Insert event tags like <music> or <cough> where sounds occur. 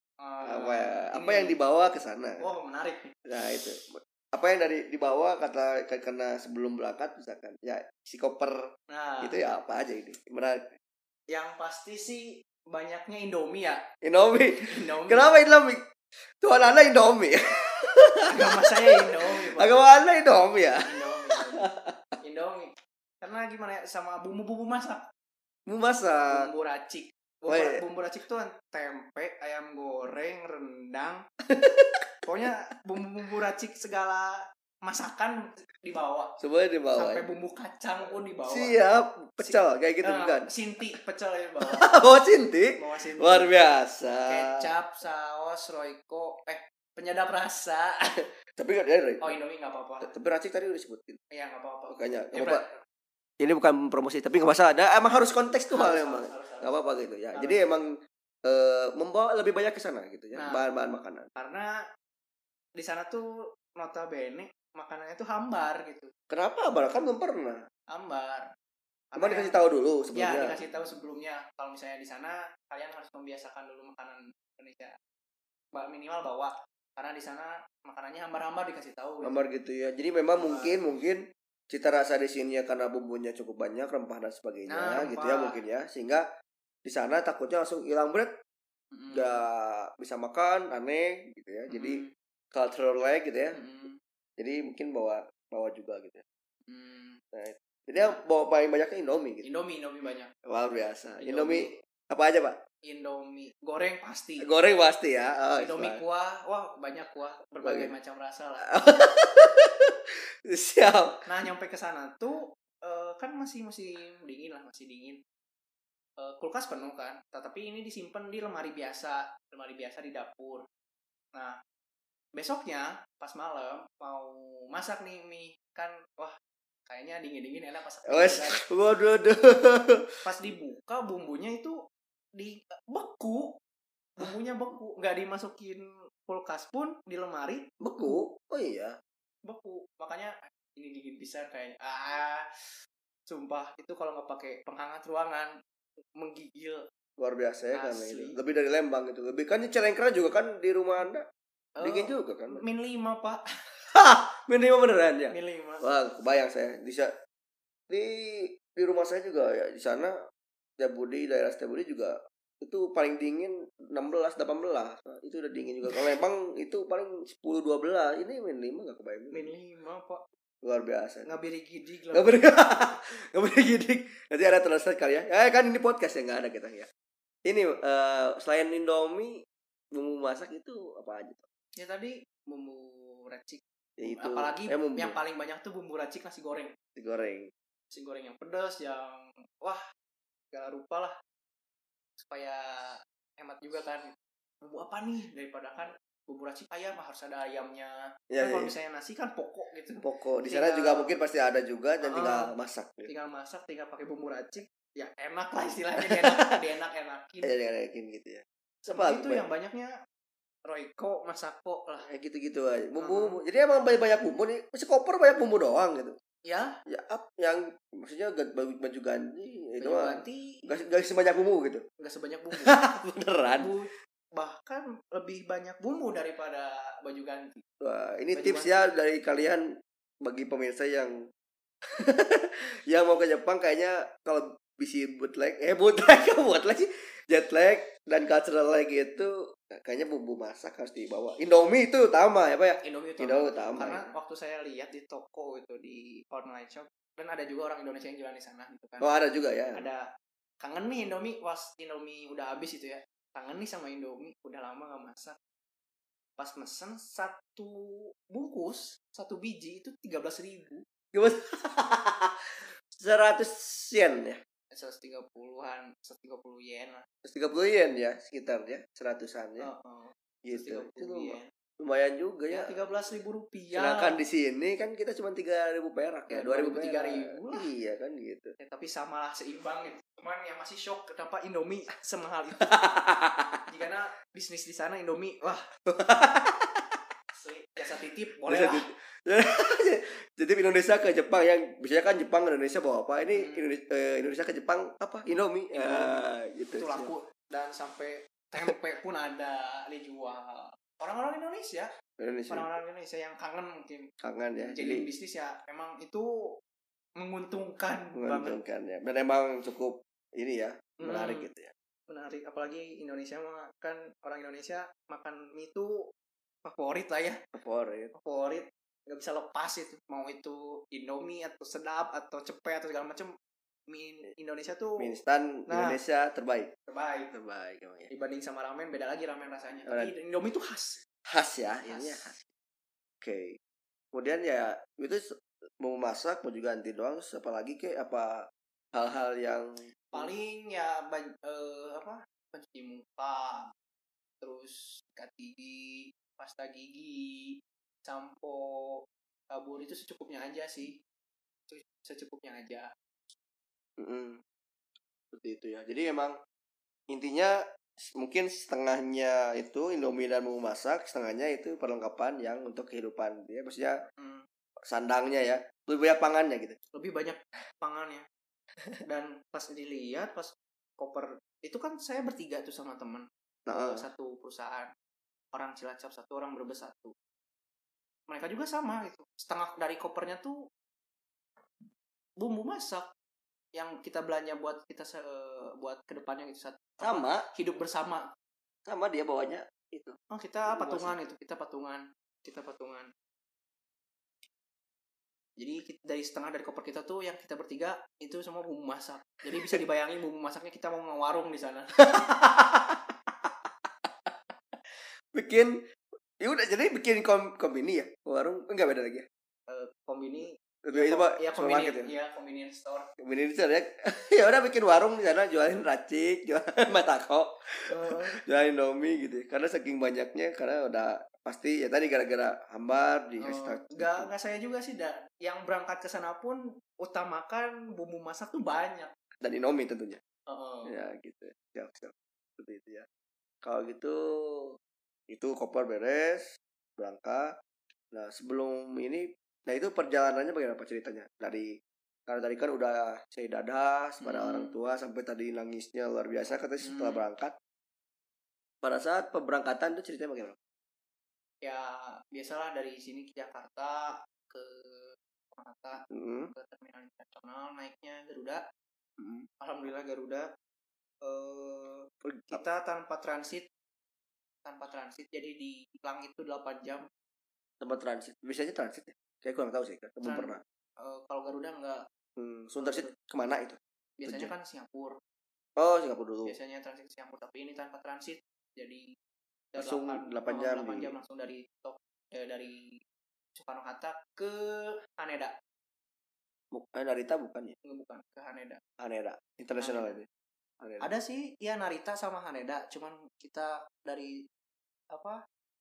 Eh, apa ya, apa ini- yang dibawa ke sana wow menarik nih nah itu apa yang dari dibawa kata karena sebelum berangkat misalkan ya si koper nah itu ya apa aja ini menarik yang pasti sih banyaknya Indomie ya <laughs> Indomie Indomie kenapa Indomie Tuhan anda Indomie agama saya Indomie Pak. agama anda Indomie ya Indomie Indomie karena gimana ya sama bumbu-bumbu masak mau masak bumbu racik Oh, bumbu, iya. bumbu racik tuh kan tempe ayam goreng <laughs> rendang pokoknya bumbu-bumbu racik segala masakan dibawa semuanya dibawa sampai bumbu kacang pun dibawa siap pecel kayak gitu Eh, bukan <laughs> sinti pecel ya bawa bawa cinti bawa sinti luar biasa kecap saus royco eh penyedap rasa tapi nggak dari oh indomie nggak apa-apa tapi racik tadi udah disebutin ya nggak apa-apa makanya Ya, nggak apa ini bukan promosi tapi nggak masalah ada emang harus konteks tuh hal emang harus, harus. nggak apa apa gitu ya Harus. jadi emang eh, membawa lebih banyak ke sana gitu ya Nah. bahan-bahan makanan karena di sana tuh notabene makanannya tuh hambar gitu kenapa abang kan belum pernah hambar abang Makanya- dikasih tahu dulu ya sebelumnya dikasih tahu sebelumnya kalau misalnya di sana kalian harus membiasakan dulu makanan Indonesia Ba- minimal bawa karena di sana makanannya hambar-hambar dikasih tahu gitu. gambar gitu ya jadi memang Nah. mungkin mungkin cita rasa di sini ya karena bumbunya cukup banyak rempah dan sebagainya Nah, gitu rempah. ya mungkin ya sehingga di sana takutnya langsung hilang berat Hmm. Mm-mm. nggak bisa makan aneh gitu ya jadi Mm-mm. cultural lag gitu ya Mm-mm. jadi mungkin bawa bawa juga gitu ya. Mm. jadi yang bawa paling banyaknya indomie gitu Indomie Indomie banyak luar biasa indomie, apa aja pak Indomie goreng pasti goreng pasti ya Oh, Indomie istilah. kuah wah banyak kuah berbagai macam rasa lah <laughs> siap Nah nyampe ke sana tuh eh, kan masih musim dingin lah masih dingin. Eh, kulkas penuh kan, tetapi ini disimpan di lemari biasa, lemari biasa di dapur. Nah besoknya pas malam mau masak nih mie kan wah kayaknya dingin dingin enak masak. mie wes kan. waduh waduh. Pas dibuka bumbunya itu di beku, bumbunya beku, nggak dimasukin kulkas pun di lemari beku oh iya beku makanya ini dingin pisan kayaknya ah sumpah itu kalau nggak pakai penghangat ruangan menggigil luar biasa ya karena Asli. itu lebih dari Lembang itu lebih kan celengkera juga kan di rumah anda Eh, dingin juga kan min lima pak minimal beneran ya <laughs> min lima Wah, kebayang saya bisa di di rumah saya juga ya di sana Setiabudi daerah Setiabudi juga itu paling dingin 16 18 Nah, itu udah dingin juga kalau Lembang itu paling 10 12 ini min 5 gak kebayang min lima pak luar biasa <laughs> nggak beri gidik Gak lah boleh <laughs> Gak boleh gini Nanti ada translate kali ya Eh kan ini podcast ya Gak ada kita ya Ini eh, Selain Indomie Bumbu masak itu Apa aja ya tadi bumbu racik ya, itu, apalagi eh, bumbu yang paling banyak tuh bumbu racik nasi goreng digoreng nasi goreng yang pedas yang wah segala rupa lah supaya hemat juga kan bumbu apa nih daripada kan bumbu racik ayam ah, harus ada ayamnya Ya, ya, Kan kalau ya. misalnya nasi kan pokok gitu Pokok Di sana Tinggal- juga mungkin pasti ada juga Dan Ah. tinggal masak gitu. tinggal masak tinggal pakai bumbu racik ya enak lah <laughs> istilahnya dienak dienak enakin Ya tinggal yakin gitu ya Seperti apa- Nah, itu yang banyaknya Royco masako lah Ya gitu-gitu aja Ah. Bumbu Jadi emang banyak-banyak bumbu nih Masih koper banyak bumbu doang gitu ya Ya ap- yang Maksudnya gak- baju ganti ya Itu baju mah ganti Ah, Gak, gak sebanyak bumbu gitu nggak sebanyak <laughs> bumbu Beneran Bu- bahkan lebih banyak bumbu daripada baju ganti Wah, ini Baju tips ya dari kalian bagi pemirsa yang <laughs> yang mau ke Jepang kayaknya kalau bisi bootleg eh bootleg <laughs> kok bootleg sih jet lag dan cultural lag itu kayaknya bumbu masak harus dibawa Indomie itu utama ya Pak ya Indomie utama. Indomie utama karena ya. waktu saya lihat di toko itu di online shop dan ada juga orang Indonesia yang jualan di sana gitu kan oh ada juga ya ada kangen nih Indomie was Indomie udah habis itu ya kangen nih sama Indomie udah lama gak masak pas mesen satu bungkus satu biji itu tiga belas ribu <laughs> seratus yen ya Eh, seratus tiga puluhan seratus tiga puluh yen lah 130 yen ya sekitar ya seratusan ya Heeh, gitu 130 itu yen. lumayan juga ya. ya tiga belas ribu rupiah Sedangkan di sini kan kita cuma 3000 perak ya, Ya, 2000 perak. 2000, 3000 lah. Iya kan gitu. Ya, tapi samalah seimbang gitu cuman ya masih shock kenapa Indomie semahal <laughs> itu jika bisnis di sana Indomie wah Asli, jasa titip boleh Bisa lah titip. <laughs> Jadi Indonesia ke Jepang yang biasanya kan Jepang ke Indonesia bawa apa? Ini Hmm. Indonesia, eh, Indonesia ke Jepang apa? Indomie. Indomie. Ah, gitu. itu laku dan sampai tempe pun ada dijual orang-orang Indonesia Indonesia. orang-orang Indonesia yang kangen mungkin Kangen ya. jadi Jadi bisnis Iya. ya emang itu menguntungkan, banget menguntungkan ya. Dan emang cukup ini ya, Hmm, menarik gitu ya. menarik apalagi Indonesia mah kan orang Indonesia makan mie itu favorit lah ya Favorit. favorit nggak bisa lepas itu mau itu Indomie atau sedap atau cepet atau segala macam mie Indonesia tuh Mie instan Nah. Indonesia terbaik. terbaik Terbaik emang ya. dibanding sama ramen beda lagi ramen rasanya Orang- tapi Indomie tuh khas Khas ya, ininya khas. Oke. Kemudian ya itu s- mau masak mau juga ganti doang terus apalagi kayak apa hal-hal yang paling ya ban- eh, apa pencuci muka terus sikat gigi pasta gigi sampo sabun itu secukupnya aja sih Se- secukupnya aja Mm-mm. seperti itu ya. Jadi emang intinya s- mungkin setengahnya itu Indomie dan mau masak, setengahnya itu perlengkapan yang untuk kehidupan dia maksudnya Hmm, sandangnya ya. Lebih banyak pangannya gitu. lebih banyak pangannya dan pas dilihat pas koper itu kan saya bertiga tuh sama temen Nah, satu perusahaan orang cilacap satu orang berbes satu mereka juga sama gitu setengah dari kopernya tuh bumbu masak yang kita belanja buat kita se buat kedepannya gitu satu sama hidup bersama sama dia bawanya itu. oh kita Bumbu patungan itu kita patungan kita patungan jadi kit- dari setengah dari koper kita tuh yang kita bertiga itu semua bumbu masak jadi bisa dibayangin bumbu masaknya kita mau ngewarung di sana Bikin ya udah jadi bikin kom kombini ya warung enggak beda lagi ya Eh, kombini Lebih itu pak ya supermarket kombini ya? iya. ya convenience <laughs> store Kemudian di sana ya udah bikin warung di sana jualin racik, jualan <laughs> batako, Eh, jualin indomie gitu. ya. Karena saking banyaknya karena udah pasti ya tadi gara-gara hambar di hashtag. Oh, Enggak, enggak Eh, saya juga sih, Da. Yang berangkat ke sana pun utamakan bumbu masak tuh banyak. dan indomie tentunya. Heeh. Ya gitu. Siap, siap. Seperti itu ya. Kalau gitu itu koper beres, berangkat. Nah, sebelum ini nah itu perjalanannya bagaimana Pak ceritanya? Dari karena tadi kan udah saya dadah pada Hmm. orang tua sampai tadi nangisnya luar biasa katanya setelah Hmm. berangkat. Pada saat pemberangkatan itu ceritanya bagaimana? Ya, biasalah dari sini ke Jakarta ke Jakarta Mm-mm. ke terminal internasional naiknya Garuda. Hmm. Alhamdulillah Garuda. Eh, kita tanpa transit tanpa transit jadi di langit itu 8 jam. Tempat transit. Biasanya transit ya? Kayak kurang tahu sih, kan belum Tran- pernah. Eh, kalau Garuda enggak Hmm, sebelum transit kemana itu? biasanya Tujuh. kan Singapura. Oh, Singapura dulu. biasanya transit ke Singapura tapi ini tanpa transit jadi udah Langsung delapan- delapan oh, jam delapan di- jam langsung dari Tok eh, dari Soekarno Hatta ke Haneda Bu- Eh, Narita bukan ya? Nggak, bukan ke Haneda Haneda internasional Haneda. itu. Haneda. ada sih ya Narita sama Haneda cuman kita dari apa